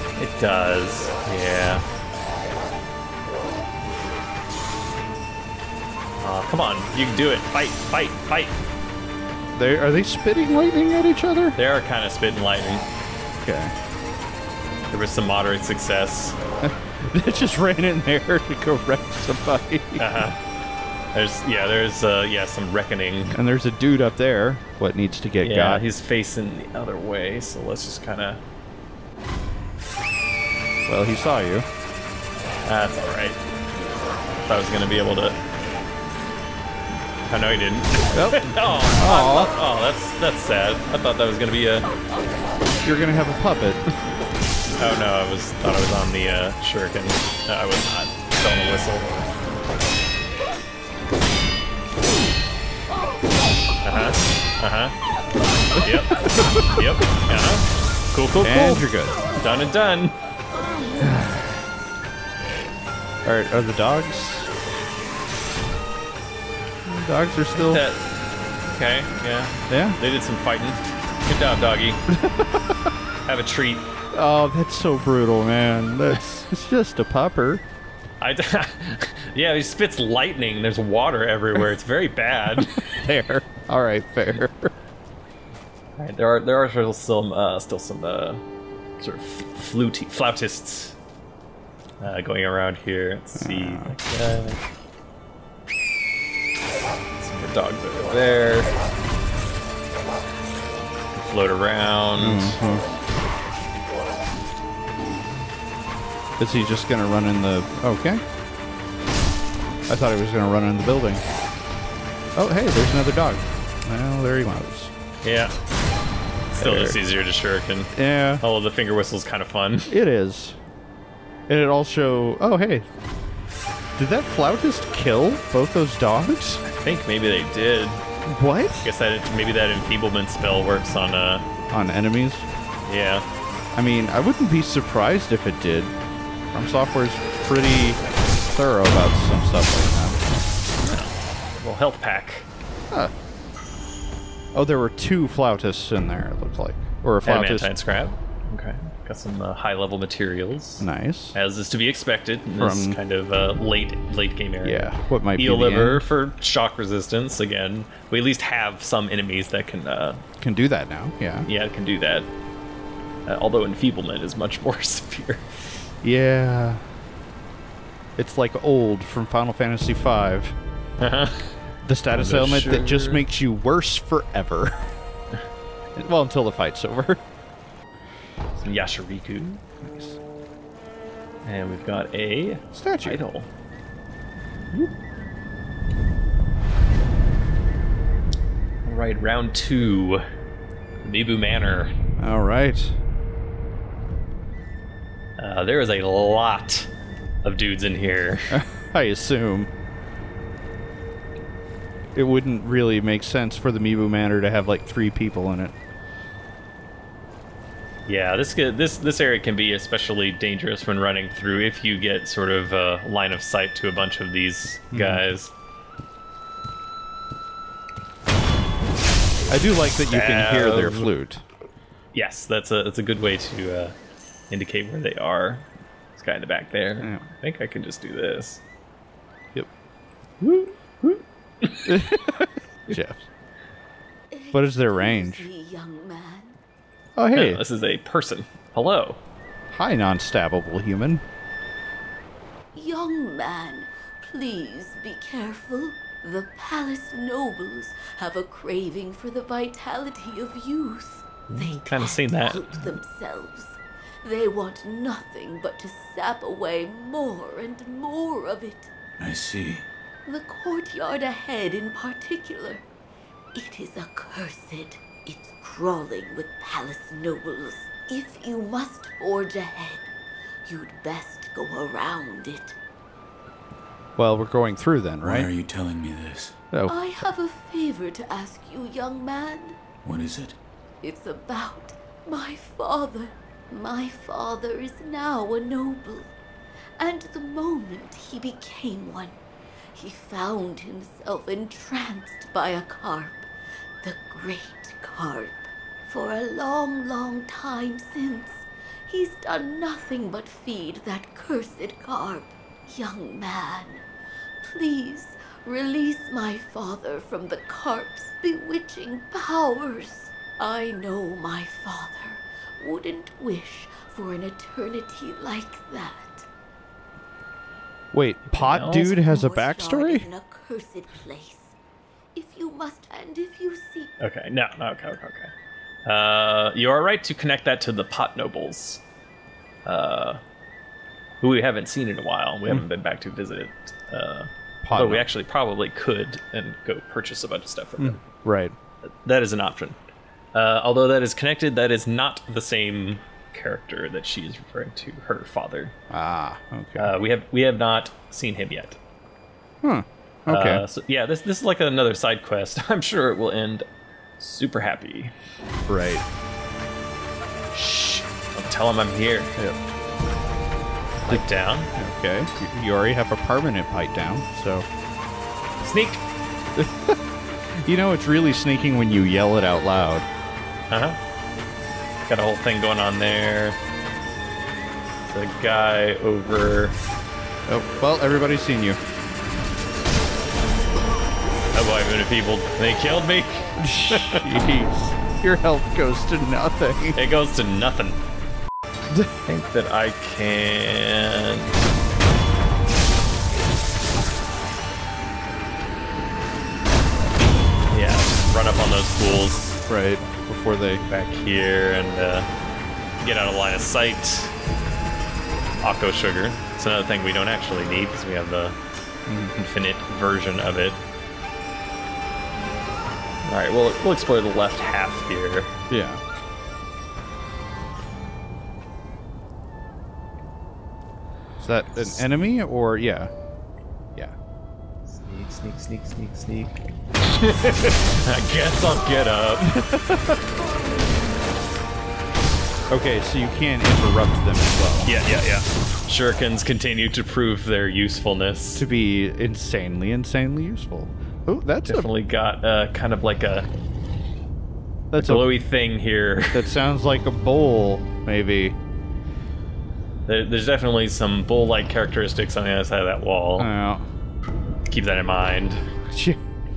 It does. Yeah. Aw, come on, you can do it. Fight, fight, fight. They are they spitting lightning at each other? They are kind of spitting lightning. Okay. There was some moderate success. They just ran in there to go wreck somebody. Uh huh. There's yeah, there's uh yeah some reckoning. And there's a dude up there. What needs to get Yeah, got? he's facing the other way, so let's just kind of. Well, he saw you. That's all right. I was gonna be able to. I know he didn't. Well, Oh, oh, that's that's sad. I thought that was gonna be a. you're gonna have a puppet. Oh no, I was thought I was on the uh, shuriken. No, I was not. Still on the whistle. Uh huh. Uh huh. Yep. yep. Uh huh. Cool. Cool. Cool. And you're good. Done and done. All right, are the dogs? Dogs are still. That. Okay. Yeah. Yeah. They did some fighting. Good job, doggy. Have a treat. Oh, that's so brutal, man. That's it's just a pupper. I. yeah, he spits lightning. There's water everywhere. It's very bad. Fair. All right, fair. Alright, there are there are still some uh, still some uh, sort of fluty, flautists uh, going around here. Let's see, like that. Some more dogs over there. Float around. Mm-hmm. Is he just gonna run in the? Okay. I thought he was gonna run in the building. Oh, hey, there's another dog. Well, there he was. Yeah. Still There. just easier to shuriken. Yeah, Although the finger whistle's kind of fun. it is. And it also. Oh, hey. Did that flautist kill both those dogs? Think maybe they did. What? I guess that maybe that enfeeblement spell works on uh On enemies? yeah. I mean, I wouldn't be surprised if it did. From Software's pretty thorough about some stuff like that. Well, health pack. that. Oh, there were two flautists in there, it looked like. Or a flautist. Adamantine scrap. Okay. Got some uh, high level materials. Nice. As is to be expected in this From- kind of uh, late late game area. Yeah, what might Eel be the liver end. for shock resistance. Again, we at least have some enemies that can, uh, Can do that now, yeah. yeah, can do that. Uh, although enfeeblement is much more severe. Yeah. It's like old from Final Fantasy V. Uh-huh. The status I'm not element that just makes you worse forever. well, until the fight's over. Some Yashariku. Nice. And we've got a Statue. idol. All right, round two. Mibu Manor. All right. Uh, there is a lot of dudes in here. I assume. It wouldn't really make sense for the Mibu Manor to have like three people in it. Yeah, this get- this this area can be especially dangerous when running through if you get sort of a line of sight to a bunch of these guys. I do like that you can hear their flute. Yes, that's a that's a good way to uh, indicate where they are. This guy in the back there. Yeah. I think I can just do this. Yep. Jeff. What is their range? Young man. Oh, hey. No, this is a person. Hello. Hi, non stabbable human. Young man, please be careful. The palace nobles have a craving for the vitality of youth. Hmm, they kinda can't seen that. help themselves. They want nothing but to sap away more and more of it. I see. The courtyard ahead, in particular. It is accursed. It's crawling with palace nobles. If you must forge ahead, you'd best go around it. Well, we're going through then, right? Why are you telling me this? Oh, I have a favor to ask you, young man. What is it? It's about my father. My father is now a noble. And the moment he became one, he found himself entranced by a carp, the great carp. For a long, long time since, he's done nothing but feed that cursed carp. Young man, please release my father from the carp's bewitching powers. I know my father wouldn't wish for an eternity like that. wait. Pot? Dude has a backstory? is an accursed place. If you must, and if you see, Okay. No. No. Okay. Okay. Okay. Uh, you are right to connect that to the pot nobles, uh, who we haven't seen in a while. We haven't been back to visit it. Uh, Pot but we actually probably could and go purchase a bunch of stuff from them. Right. That is an option. Uh, although that is connected, that is not the same character that she is referring to, her father. Ah, okay. Uh, we have we have not seen him yet. huh. Okay. Uh, so yeah, this this is like another side quest. I'm sure it will end super happy. right. Shh! Don't tell him I'm here. Yep. Click down. Okay. You- You already have a permanent bite down, so Sneak. you know it's really sneaking when you yell it out loud. Uh huh. Got a whole thing going on there. The guy over. Oh, well, everybody's seen you. Boy, many people. They killed me. Jeez. Your health goes to nothing. It goes to nothing. I think that I can. Yeah, run up on those fools Right. Before they. back here and uh, get out of line of sight. Ako sugar. It's another thing we don't actually need because we have the infinite version of it. All right, we'll we'll explore the left half here. Yeah. Is that an enemy or yeah? Yeah. Sneak, sneak, sneak, sneak, sneak. I guess I'll get up. Okay, so you can interrupt them as well. Yeah, yeah, yeah. Shurikens continue to prove their usefulness. To be insanely, insanely useful. Oh, that's a Definitely got uh, kind of like a that's a glowy thing here. that sounds like a bowl, maybe. There, there's definitely some bowl-like characteristics on the other side of that wall. Oh. Keep that in mind.